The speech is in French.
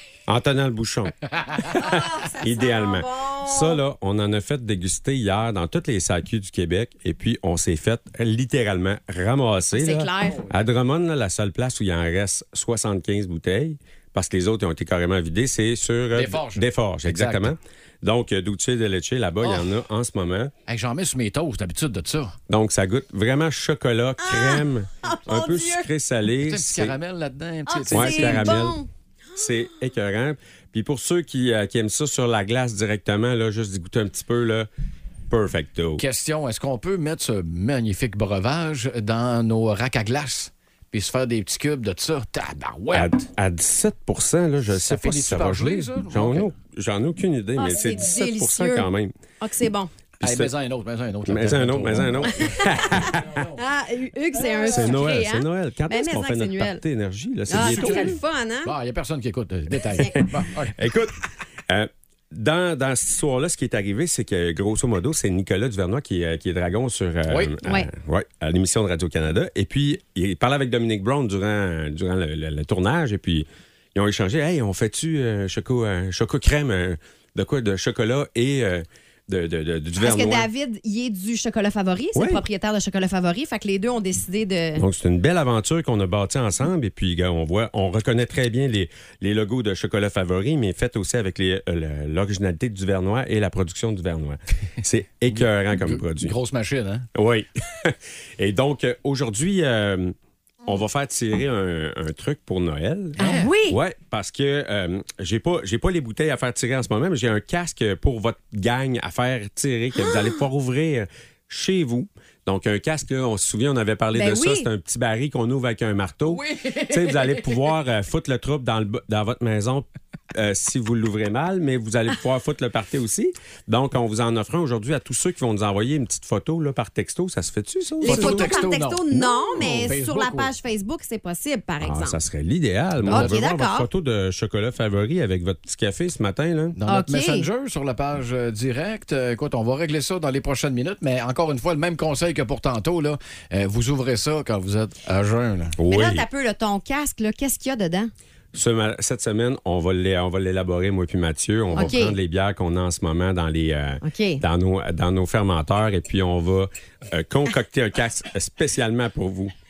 En tenant le bouchon. Ah, Idéalement. Ça, là, on en a fait déguster hier dans toutes les SAQ du Québec et puis on s'est fait littéralement ramasser. C'est là. clair. À Drummond, là, la seule place où il en reste 75 bouteilles, parce que les autres ont été carrément vidées, c'est sur... euh, Des Forges. Des Forges, Exact. exactement. Donc, euh, Dulce de Leche, là-bas, il y en a Oh. en ce moment. Hey, J'en mets sur mes toasts d'habitude de ça. Donc, ça goûte vraiment chocolat, crème, un Ah! Oh, mon peu Dieu! Tu sais, sucré-salé. Un petit C'est- caramel là-dedans. un petit- Ah, tu sais, c'est Ouais, caramel. bon. C'est écœurant. Puis pour ceux qui, euh, qui aiment ça sur la glace directement, là, juste d'y goûter un petit peu, là, perfecto. Question, est-ce qu'on peut mettre ce magnifique breuvage dans nos racks à glace puis se faire des petits cubes de ça? À, Tabarouette! à 17 là, je ne sais pas finit-tu si ça par va geler, geler. ça? J'en ai, Ok. j'en ai aucune idée, Ah, mais c'est c'est 17 délicieux. quand même. Ah, que c'est bon. Hey, Puis c'est- mets-en un autre, mets-en un autre. Mais un autre, mais un hein. autre. Ah, Hugues, c'est un C'est sucré, Noël, hein? c'est Noël. Quand Ben, est-ce mais qu'on ça, fait c'est notre Noël. party énergie? Là? C'est Ah, c'est bientôt. très le fun, hein? Il n'y a personne qui écoute. euh, Détail. Bon, ok. Écoute, euh, dans, dans cette histoire-là, ce qui est arrivé, c'est que grosso modo, c'est Nicolas Duvernois qui, est- qui est dragon sur euh, Oui. euh, Ouais. ouais, à l'émission de Radio-Canada. Et puis, il parlait avec Dominique Brown durant, durant le, le- le tournage. Et puis, ils ont échangé Hey, on fait-tu euh, choco, euh, choco crème euh, de quoi De chocolat et euh, de, de, de- du Parce Duvernois. que David, il est du chocolat favori, c'est Oui. le propriétaire de chocolat favori. Fait que les deux ont décidé de. Donc, c'est une belle aventure qu'on a bâtie ensemble. Et puis, gars, on voit, on reconnaît très bien les, les logos de chocolat favori, mais faites aussi avec les- euh, le- l'originalité du Vernois et la production du Vernois. C'est écœurant comme produit. Grosse machine, hein? Oui. et donc, euh, aujourd'hui, euh, on va faire tirer un, un truc pour Noël. Ah oui? Ouais, parce que euh, j'ai pas j'ai pas les bouteilles à faire tirer en ce moment, mais j'ai un casque pour votre gang à faire tirer que vous allez pouvoir ouvrir chez vous. Donc, un casque, là, on se souvient, on avait parlé Ben de ça. oui. C'est un petit baril qu'on ouvre avec un marteau. Tu sais, vous allez pouvoir euh, foutre le trouble dans, le b- dans votre maison euh, si vous l'ouvrez mal, mais vous allez pouvoir foutre le party aussi. Donc, on vous en offre un aujourd'hui à tous ceux qui vont nous envoyer une petite photo là, par texto. Ça se fait-tu, ça? Les ça? photos texto, par texto, non. non, Non, mais Facebook, sur la oui. page Facebook, c'est possible, par Ah, exemple. ça serait l'idéal. Moi, Ok, on veut voir votre d'accord. photo de chocolat favori avec votre petit café ce matin. Là. Dans notre OK. Messenger, sur la page euh, directe, euh, écoute, on va régler ça dans les prochaines minutes, mais encore une fois, le même conseil que pour tantôt, là, euh, vous ouvrez ça quand vous êtes à jeun. là. Mais Oui. là, t'as peu le ton casque, là, qu'est-ce qu'il y a dedans? Ce ma- cette semaine, on va l'é- on va l'élaborer, moi puis Mathieu. On OK. va prendre les bières qu'on a en ce moment dans, les, euh, OK. dans, nos, dans nos fermenteurs et puis on va euh, concocter un casque spécialement pour vous.